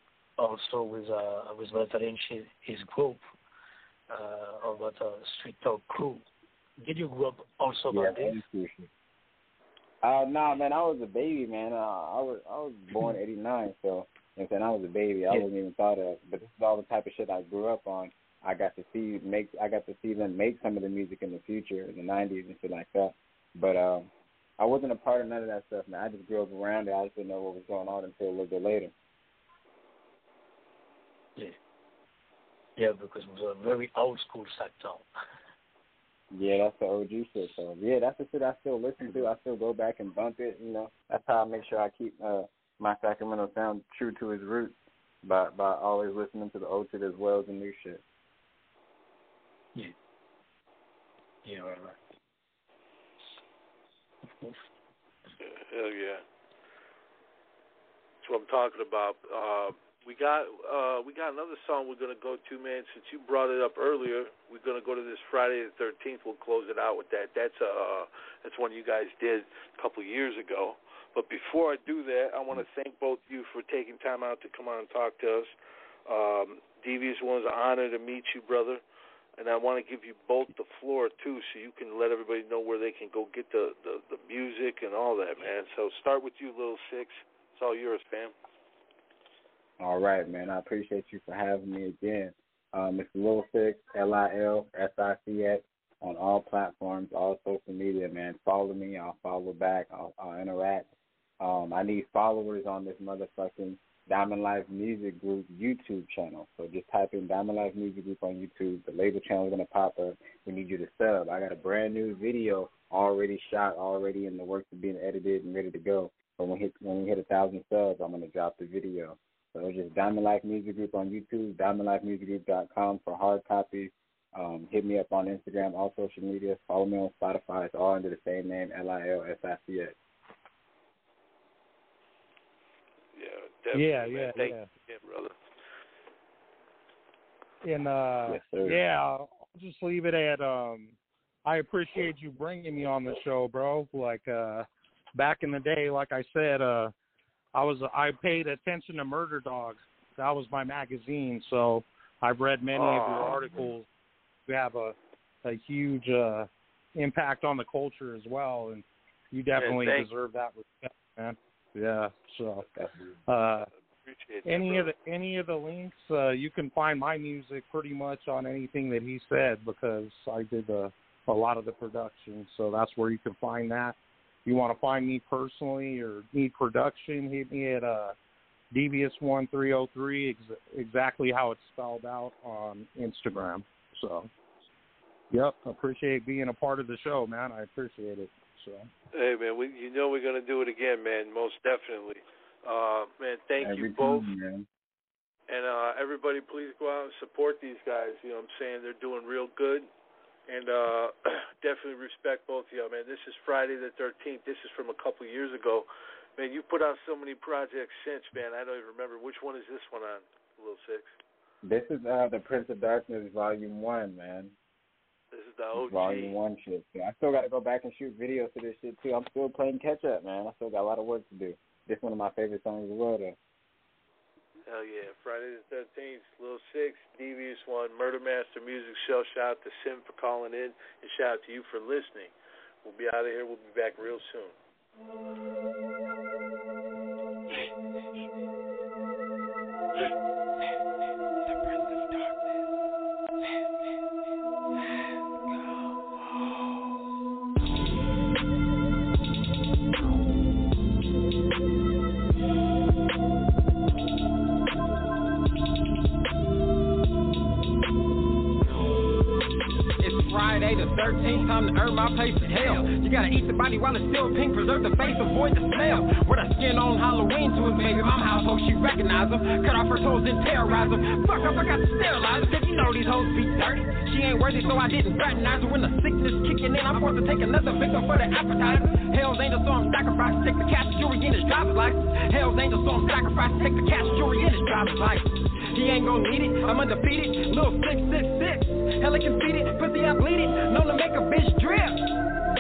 also with uh, with Lynch, his, his group, uh, about a Street Talk crew. Did you grow up also yeah, by this? Uh, nah, man, I was a baby, man. Uh, I was I was born '89, so you know, saying I was a baby. I Yeah. wasn't even thought of. But this is all the type of shit I grew up on. I got to see make I got to see them make some of the music in the future in the '90s and shit like that. But um, I wasn't a part of none of that stuff, man. I just grew up around it. I just didn't know what was going on until a little bit later. Yeah. Yeah, because it was a very old school sector. Yeah, that's the OG shit. So yeah, that's the shit I still listen to. I still go back and bump it. You know, that's how I make sure I keep uh, my Sacramento sound true to its roots by by always listening to the old shit as well as the new shit. Yeah. Yeah, right, right. Of course. Hell yeah. That's what I'm talking about. Uh, we got uh, we got another song we're gonna go to, man. Since you brought it up earlier, we're gonna go to this Friday the 13th. We'll close it out with that. That's uh that's one you guys did a couple years ago. But before I do that, I want to thank both of you for taking time out to come on and talk to us. Um, Devious One's an honor to meet you, brother. And I want to give you both the floor too, so you can let everybody know where they can go get the the, the music and all that, man. So start with you, Lil Sicx. It's all yours, fam. All right, man. I appreciate you for having me again. Um, it's Lil Sicx, L I L S I C X, on all platforms, all social media, man. Follow me. I'll follow back. I'll, I'll interact. Um, I need followers on this motherfucking Diamond Life Music Group YouTube channel. So just type in Diamond Life Music Group on YouTube. The label channel is gonna pop up. We need you to sub. I got a brand new video already shot, already in the works of being edited and ready to go. But when we hit when we hit a thousand subs, I'm gonna drop the video. So it's just Diamond Life Music Group on YouTube, DiamondLifeMusicGroup.com for hard copies. Um, hit me up on Instagram, all social media. Follow me on Spotify. It's all under the same name, L I L S I C X. Yeah, definitely. Yeah, man. yeah, Thank yeah. you, brother. And uh Yes, yeah, I'll just leave it at um I appreciate you bringing me on the show, bro. Like uh back in the day, like I said, uh I was I paid attention to Murder Dog. That was my magazine, so I've read many of your Oh. articles. You have a a huge uh impact on the culture as well and you definitely thank- deserve that respect, man. Yeah. So uh Appreciate that, any of the any of the links uh you can find my music pretty much on anything that he said because I did the a lot of the production so that's where you can find that. If you want to find me personally or need production hit me at uh devious one three oh three ex- exactly how it's spelled out on Instagram so. Yep appreciate being a part of the show man. I appreciate it so Hey man, we you know we're gonna do it again, man. Most definitely. Uh, man, thank Every you both. time, man. And uh, everybody, please go out and support these guys. You know what I'm saying? They're doing real good. And uh, definitely respect both of y'all, man. This is Friday the 13th. This is from a couple years ago. Man, you put out so many projects since, man. I don't even remember. Which one is this one on, Lil Sicx? This is uh the Prince of Darkness Volume One, man. This is the OG. Volume One shit. I still got to go back and shoot videos to this shit too. I'm still playing catch up, man. I still got a lot of work to do. This one of my favorite songs as well, though. Hell yeah. Friday the 13th, Lil Sicx, Devious One, Murder Master Music Show. Shout out to Sim for calling in, and shout out to you for listening. We'll be out of here. We'll be back real soon. 13, time to earn my place in hell. You gotta eat the body while it's still pink, preserve the face, avoid the smell. Wear our skin on Halloween to his baby mom household, she recognize him. Cut off her toes and terrorize him. Fuck up, I got to sterilize him, you know these hoes be dirty. She ain't worthy, so I didn't fraternize her. When the sickness kicking in, I'm forced to take another victim for the appetizer. Hell's angel, so I'm sacrificed. Take the cash, jewelry in his driver's license. Hell's angel, so I'm sacrificed. Take the cash, jewelry in his driver's license. He ain't gon' need it, I'm undefeated. Little 666, hella conceited, pussy I bleed it, known to make a bitch drip.